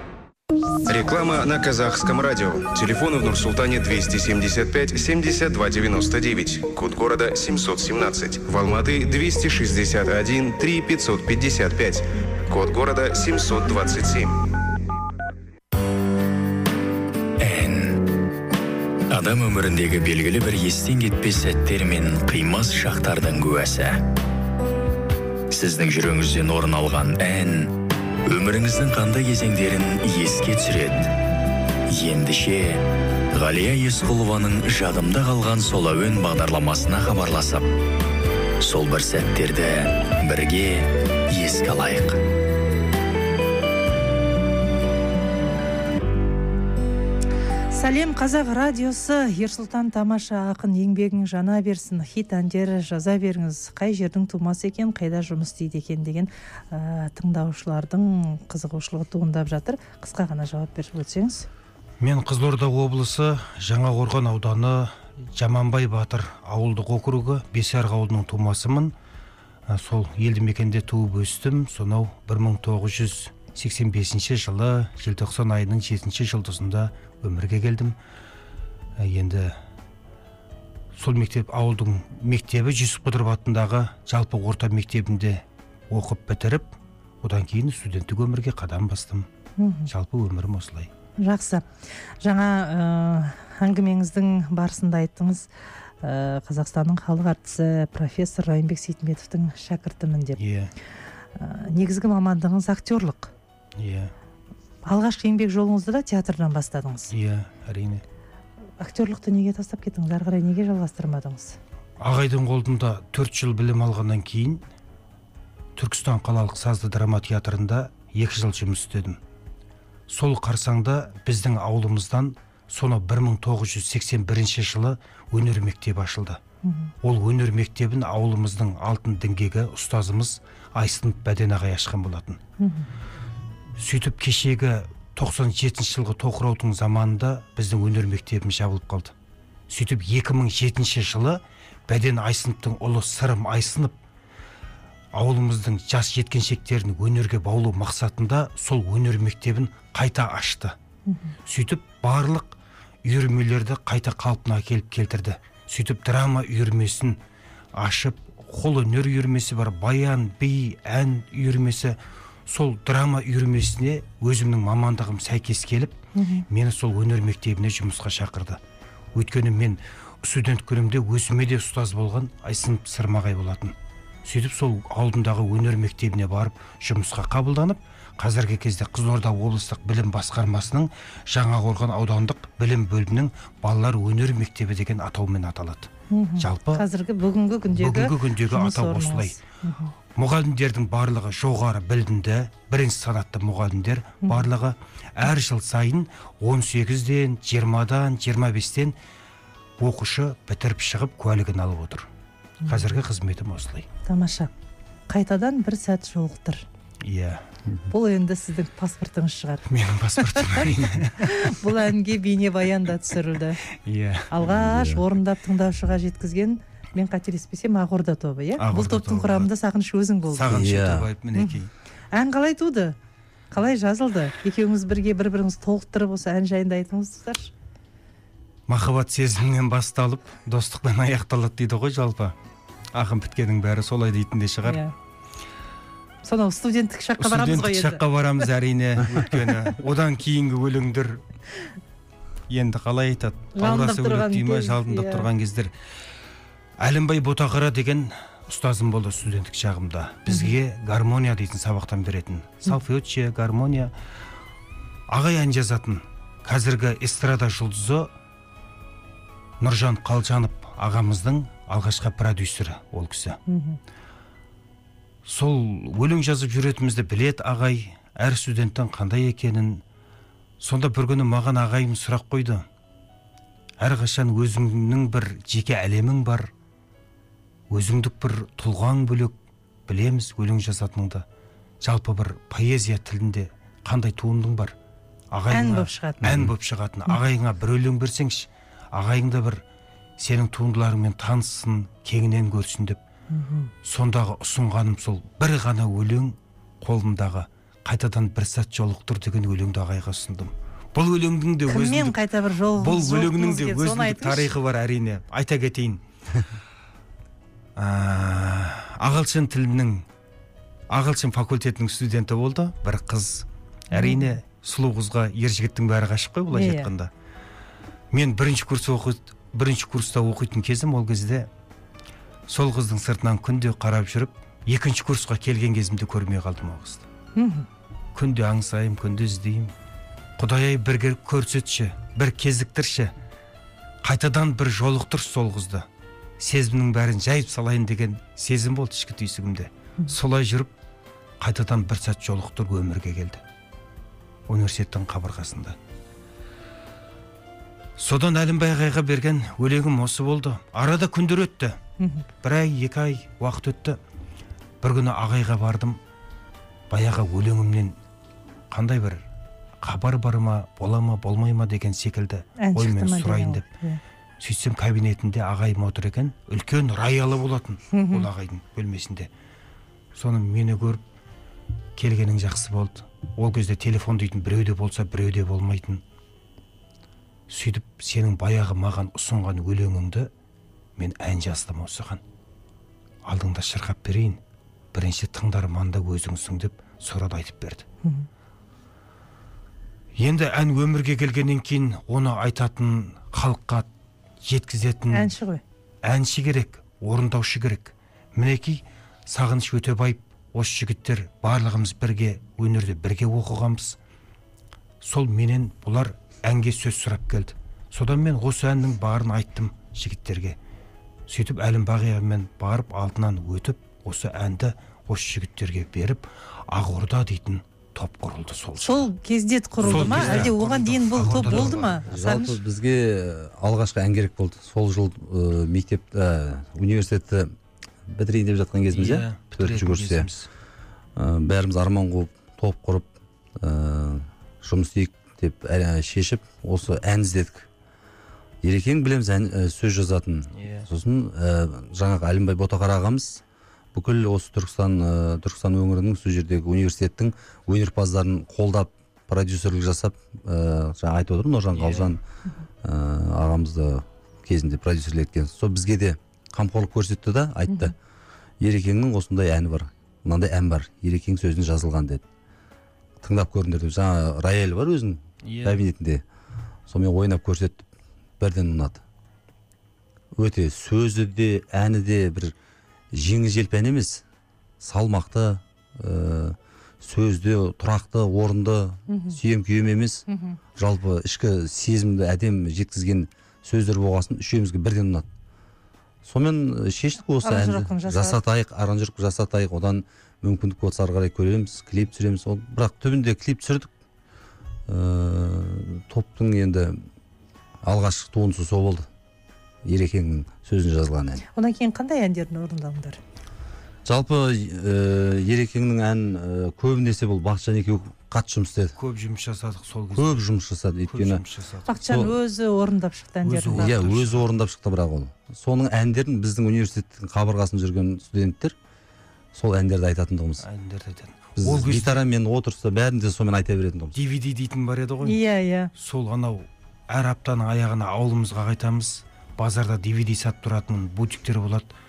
Реклама на казахском радио. Телефоны в Нур-Султане 275 72 99. Код города 717. В Алматы 261 3 555. Код города 727. адам өміріндегі белгілі бір естен кетпес сәттер мен қимас шақтардың куәсі сіздің жүрегіңізден орын алған ән өміріңіздің қандай кезеңдерін еске түсіреді ендеше ғалия есқұлованың жадымда қалған сол әуен бағдарламасына хабарласып сол бір сәттерді бірге еске алайық сәлем қазақ радиосы. Ерсұлтан тамаша ақын еңбегің жана берсін. Хит әндер жаза беріңіз. Қай жердің тумасы екен қайда жұмыс істейді екен деген ә, тыңдаушылардың қызығушылығы туындап жатыр. Қысқа ғана жауап беріп өтсеңіз. Мен қызылорда облысы жаңақорған ауданы жаманбай батыр ауылдық округі бесарық ауылының тумасымын. Ә, сол елді мекенде туып өстім. Сонау 1985 жылы желтоқсан айының 7 жұлдызында өмірге келдім. Ә, енді сол мектеп ауылдың мектебі жүсіп қыдыров атындағы жалпы орта мектебінде оқып бітіріп одан кейін студенттік өмірге қадам бастым. Жалпы өмірім осылай. Жақсы. Жаңа ә, әңгімеңіздің барысында айттыңыз ә, қазақстанның халық әртісі профессор райымбек сейтметовтің шәкіртімін деп. Иә. Ә, негізгі мамандығыңыз актерлық иә. Алғашқы еңбек жолыңызды да театрдан бастадыңыз? Иә әрине. Актерлықты неге тастап кеттіңіз? Ары қарай неге жалғастырмадыңыз? Ағайдың қолында төрт жыл білім алғаннан кейін түркістан қалалық сазды драма театрында екі жыл жұмыс істедім. Сол қарсаңда біздің ауылымыздан сонау 1981 жылы өнер мектебі ашылды. Ол өнер мектебін ауылымыздың алтын діңгегі ұстазымыз айсынов бәден ағай ашқан болатын. Сөйтіп кешегі 97 жылғы тоқыраудың заманында біздің өнер мектебіміз жабылып қалды. Сөйтіп 2007 жылы бәден айсыновтың ұлы сырым айсынов ауылымыздың жас жеткіншектерін өнерге баулу мақсатында сол өнер мектебін қайта ашты. Сөйтіп барлық үйірмелерді қайта қалпына келіп келтірді. Сөйтіп драма үйірмесін ашып қол өнер үйірмесі бар баян би ән үйірмесі сол драма үйірмесіне өзімнің мамандығым сәйкес келіп мені сол өнер мектебіне жұмысқа шақырды. Өйткені мен студент күнімде өзіме де ұстаз болған айсынов сырмағай болатын. Сөйтіп сол алдындағы өнер мектебіне барып жұмысқа қабылданып қазіргі кезде қызылорда облыстық білім басқармасының жаңақорған аудандық білім бөлімінің балалар өнер мектебі деген атаумен аталады. Жалпы қазіргі бүгінгі күндегі бүгінгі күндегі атау осылай. Мұғалімдердің барлығы жоғары білімді бірінші санатты мұғалімдер барлығы әр жыл сайын 18-ден 20-дан 25-тен оқушы бітіріп шығып куәлігін алып отыр. Қазіргі қызметім осылай. Тамаша қайтадан бір сәт жолықтыр. Иә. Бұл енді сіздің паспортыңыз шығар. Менің паспортым әрине бұл әнге бейнебаян да түсірілді. Иә. Алғаш орындап тыңдаушыға жеткізген мен қателеспесем ақорда тобы иә? Бұл топтың құрамында сағыныш өзің болдың сағыныш Иә. өтебаев мінекей ән қалай туды? Қалай жазылды? Екеуіңіз бірге бір біріңізді толықтырып осы ән жайында айтыңыздаршы махаббат сезімінен басталып достықпен аяқталады дейді ғой жалпы. Ақын біткеннің бәрі солай дейтін де шығар. Иә. Сонау студенттік шаққа барамыз ғой студенттік енді. шаққа барамыз әрине өйткені одан кейінгі өлеңдер енді қалай айтады? Жалындап иә. тұрған кездер. Әлімбай ботақара деген ұстазым болды студенттік шағымда. Бізге гармония дейтін сабақтан беретін. Салфеучче гармония. Ағай ән жазатын қазіргі эстрада жұлдызы нұржан қалжанов ағамыздың алғашқы продюсері ол кісі. Сол өлең жазып жүретінімізді білет ағай әр студенттің қандай екенін. Сонда бір күні маған ағайым сұрақ қойды. Әрқашан өзіңнің бір жеке әлемің бар. Өзіңдік бір тұлғаң бөлек білеміз өлең жазатыныңды. Жалпы бір поэзия тілінде қандай туындың бар? Ән болып шығатын. ән болып шығатын. Ағайыңа бір өлең берсеңші ағайың да бір сенің туындыларыңмен таныссын кеңінен көрсін деп. Сондағы ұсынғаным сол бір ғана өлең қолымдағы. Қайтадан бір сәт жолықтыр деген өлеңді ағайға ұсындым. Бұл өлеңнің де өзіндік қайта бір жол бұл өлеңнің де өзіндік тарихы бар әрине. Айта кетейін. Аа, ағылшын тілінің ағылшын факультетінің студенті болды. Бір қыз. Әрине сұлу қызға ер жігіттің бәрі ғашық қой былайша Иә. айтқанда. Мен бірінші курс оқи бірінші курста оқитын кезім ол кезде сол қыздың сыртынан күнде қарап жүріп екінші курсқа келген кезімде көрмей қалдым ол қызды. Күнде аңсаймын күнде іздеймін. Құдай ай бірге көрсетші бір кезіктірші. Қайтадан бір жолықтыршы сол қызды. Сезімнің бәрін жайып салайын деген сезім болды ішкі түйсігімде. Солай жүріп қайтадан бір сәт жолықтырып өмірге келді. Университеттің қабырғасында. Содан әлімбай ағайға берген өлеңім осы болды. Арада күндер өтті. Бір ай екі ай уақыт өтті. Бір күні ағайға бардым. Баяғы өлеңімнен қандай бір хабар бар ма бола ма болмай ма деген секілді оймен сұрайын деп. Сөйтсем кабинетінде ағайым отыр екен. Үлкен роялы болатын ол ағайдың бөлмесінде. Соны мені көріп келгенің жақсы болды. Ол кезде телефон дейтін біреуде болса біреуде болмайтын. Сөйтіп сенің баяғы маған ұсынған өлеңіңді мен ән жаздым осыған алдыңда шырқап берейін. Бірінші тыңдарман да өзіңсің деп сұрады айтып берді. Енді ән өмірге келгеннен кейін оны айтатын халыққа жеткізетін әнші ғой. әнші керек орындаушы керек. Мінекей сағыныш өтебаев осы жігіттер барлығымыз бірге өнерде бірге оқығанбыз. Сол менен бұлар әнге сөз сұрап келді. Содан мен осы әннің барын айттым жігіттерге. Сөйтіп әлімбағиямен барып алдынан өтіп осы әнді осы жігіттерге беріп ақорда дейтін топ құрылды сол сол кезде құрылды ма? әлде оған дейін бұл топ болды ма? жалпы бізге алғашқы ән керек болды. Сол жыл ә, мектеп ә, университетті бітірейін деп жатқан кезіміз иә төртінші иә кезіміз. Ә, бәріміз арман қуып топ құрып ә, жұмыс істейік деп ә, шешіп осы ән іздедік. Ерекең білеміз ән, сөз жазатын. Иә. сосын жаңағы әлімбай ботақара ағамыз бүкіл осы түркістан ә, түркістан өңірінің сол жердегі университеттің өнерпаздарын қолдап продюсерлік жасап ә, жаңа айтып отыр нұржан Иә. қалжан ә, ағамызды кезінде продюсерлік еткен. Сол бізге де қамқорлық көрсетті да айтты. Ерекеңнің осындай әні бар мынандай ән бар ерекең сөзін жазылған деді. Тыңдап көріңдер деп. Жаңа рояль бар өзінің Иә. кабинетінде. Сонымен ойнап көрсетті бірден ұнады. Өте сөзі де әні де бір жеңіл желпі ән емес салмақты ә, сөзде тұрақты орынды сүйем күйем емес. Жалпы ішкі сезімді әдем жеткізген сөздер болғасын үшеумізге бірден ұнады. Сонымен шештік осы әнді жасатайық аранжировка жасатайық. Одан мүмкіндік болса ары қарай көреміз клип түсіреміз. Ол бірақ түбінде клип түсірдік. Ыыы топтың енді алғашқы туындысы сол болды. Ерекеңнің сөзін жазылған ән. Одан кейін қандай әндерін орындадыңдар жалпы э, ерекеңнің ән э, көбінесе бұл? Бақытжан екеуі қатты жұмыс істеді. Көп жұмыс жасадық сол кезде. Көп жұмыс жасады өйткені бақытжан сол- өзі орындап шықты әндерін. Өзі иә өзі орындап шықты бірақ ол. Соның әндерін біздің университеттің қабырғасында жүрген студенттер сол әндерді айтатын тұғымыз әндерді айтатын. Біз ол кезде гитарамен отырса бәрін де сонымен айта беретін тұғымыз dvd дейтін бар еді ғой. Иә иә. Сол анау әр аптаның аяғына ауылымызға қайтамыз. Базарда dvd сатып тұратын бутиктер болады.